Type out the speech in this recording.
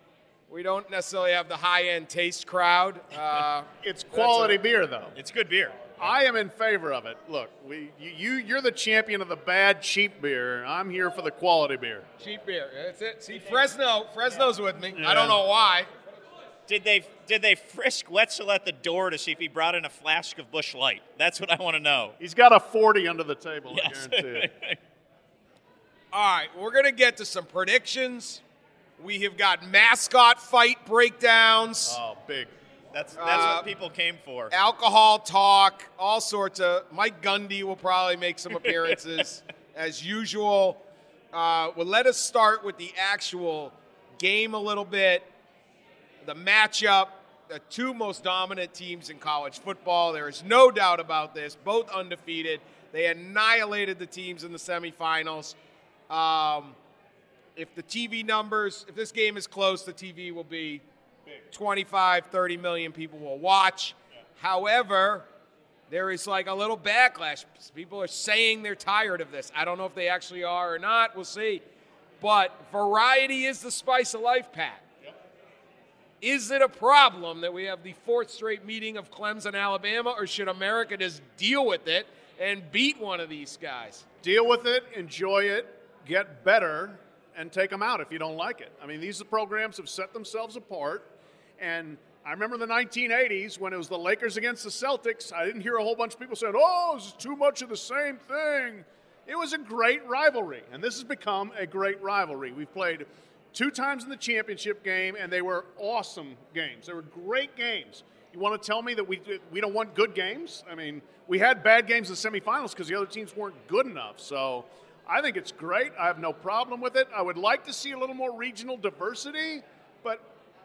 we don't necessarily have the high end taste crowd. Uh, it's quality beer, though. It's good beer. I am in favor of it. Look, we, you, you, you're the champion of the bad, cheap beer. I'm here for the quality beer. Cheap beer. That's it. See, Fresno. Fresno's with me. I Yeah. don't know why. Did they did they frisk Wetzel at the door to see if he brought in a flask of Bush Light? That's what I want to know. He's got a 40 under the table, Yes. I guarantee it. All right, we're gonna get to some predictions. We have got mascot fight breakdowns, Oh, big. That's that's Uh, what people came for. alcohol talk, all sorts of. Mike Gundy will probably make some appearances as usual. Uh, well, let us start with the actual game a little bit. The matchup, the two most dominant teams in college football. There is no doubt about this. Both undefeated. They annihilated the teams in the semifinals. Um, if the TV numbers, if this game is close, the TV will be 25, 30 million people will watch. However, there is like a little backlash. People are saying they're tired of this. I don't know if they actually are or not. We'll see. But variety is the spice of life, Pat. Is it a problem that we have the fourth straight meeting of Clemson, Alabama, or should America just deal with it and beat one of these guys? deal with it, enjoy it, get better, and take them out if you don't like it. I mean, these programs have set themselves apart. And I remember the 1980s when it was the Lakers against the Celtics. I didn't hear a whole bunch of people saying, oh, this is too much of the same thing. It was a great rivalry, and this has become a great rivalry. We've played two times in the championship game, and they were awesome games. They were great games. You want to tell me that we we don't want good games? I mean, we had bad games in the semifinals because the other teams weren't good enough. So I think it's great. I have no problem with it. I would like to see a little more regional diversity, but